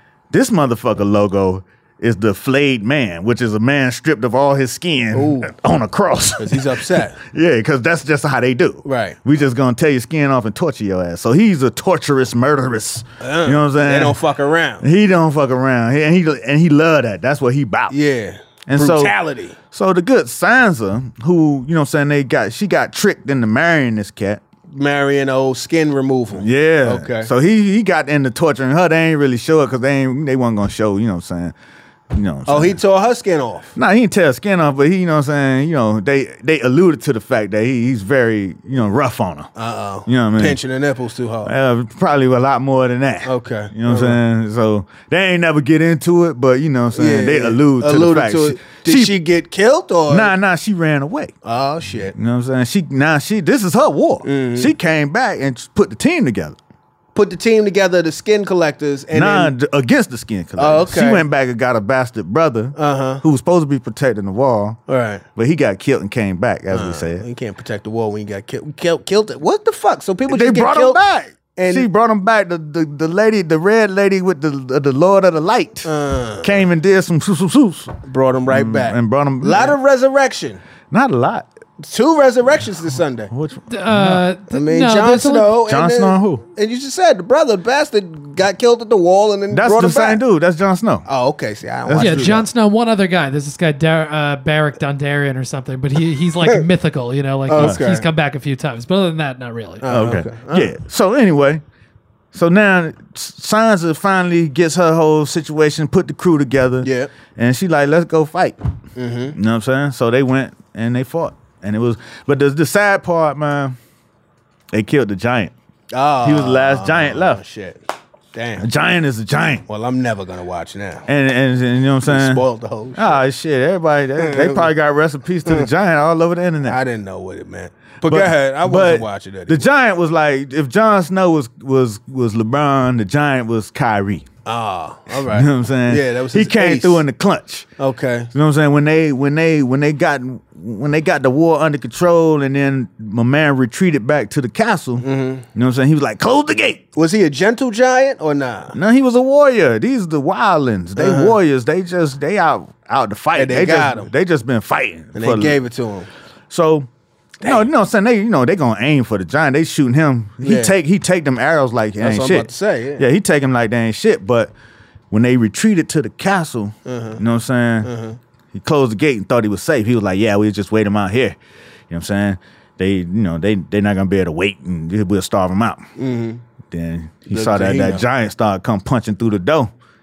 This motherfucker logo is the flayed man, which is a man stripped of all his skin on a cross. He's upset. yeah, because that's just how they do. Right. We just gonna tear your skin off and torture your ass. So he's a torturous murderous. you know what I'm saying? Uh, They don't fuck around. He don't fuck around. He, and he and he love that. That's what he about. Yeah. And so- Brutality. So the good Sansa, who, you know what I'm saying, they got she got tricked into marrying this cat. Marrying old skin removal. Yeah. Okay. So he he got into torturing her. They ain't really sure because they ain't they wasn't gonna show. You know what I'm saying? You know. What I'm oh, saying? he tore her skin off. Nah, he didn't tear his skin off, but he you know what I'm saying. You know they they alluded to the fact that he, he's very you know rough on her. Uh oh. You know what I mean? Pinching the nipples too hard. Uh, probably a lot more than that. Okay. You know what I'm saying? So they ain't never get into it, but you know what I'm saying? Yeah, they yeah. allude to Alluded the fact. to it. Did she, get killed or? Nah, nah, she ran away. Oh shit. You know what I'm saying? She now she this is her war. Mm-hmm. She came back and put the team together. Put the team together, the skin collectors, and nah, then, d- against the skin collector. Oh, okay. She went back and got a bastard brother who was supposed to be protecting the wall, all right. Uh, but he got killed and came back, as we You said. can't protect the wall when you got killed. Killed, killed it. What the fuck? So people They just get brought him killed back. and- she brought him back. The, the the lady, the red lady with the the, the Lord of the Light, Uh. came and did some swoop, swoop, swoops. Brought him right back. Mm, and brought him- A lot of resurrection. Not a lot. Two resurrections this Sunday. Which Uh, I mean, no, Jon there's only- Snow. Jon and then- Snow who? And you just said the brother bastard got killed at the wall and then that's brought the him back. same dude. That's Jon Snow. Oh, okay. See, I don't That's watch Yeah, this. Jon Snow, one other guy. There's this guy, Dar- uh, Barrick Dondarrion or something, but he, he's like mythical, you know, like he's, Okay. he's come back a few times. But other than that, not really. Oh, okay. Yeah. So anyway, so now Sansa finally gets her whole situation, put the crew together. Yeah. Mm-hmm. And she like, let's go fight. You know what I'm saying? So they went and they fought, and it was. But the the sad part, man, they killed the giant. Oh, He was the last giant Oh, left. shit. A Damn. giant is a giant. Well, I'm never gonna watch now. And, and, and you know what I'm saying? Spoiled the whole. Shit. Ah, shit! Everybody, they, they probably got recipes to the giant all over the internet. I didn't know what it meant. But, go ahead. I wasn't watching it. The Giant was like if Jon Snow was was was LeBron, the Giant was Kyrie. Ah, all right. You know what I'm saying? Yeah, that was. he his came ace. through in the clutch. Okay. You know what I'm saying? When they when they when they got when they got the war under control, and then my man retreated back to the castle. Mm-hmm. You know what I'm saying? He was like, close the gate. Was he a gentle giant or nah? No, he was a warrior. These the wildlings. They warriors. They just they out out to fight. Uh-huh. And they got just 'em. they just been fighting. And they gave it to him. So no, you know what I'm saying? They you know they gonna aim for the giant. They shooting him. He Yeah. take he take them arrows like they That's ain't what I'm shit. about to say, yeah. he take them like they ain't shit. But when they retreated to the castle, Uh-huh. you know what I'm saying? He closed the gate and thought he was safe. He was like, Yeah, we just wait him out here. You know what I'm saying? They, you know, they they not gonna be able to wait and we'll starve him out. Then he Look saw to that him. that giant started come punching through the door.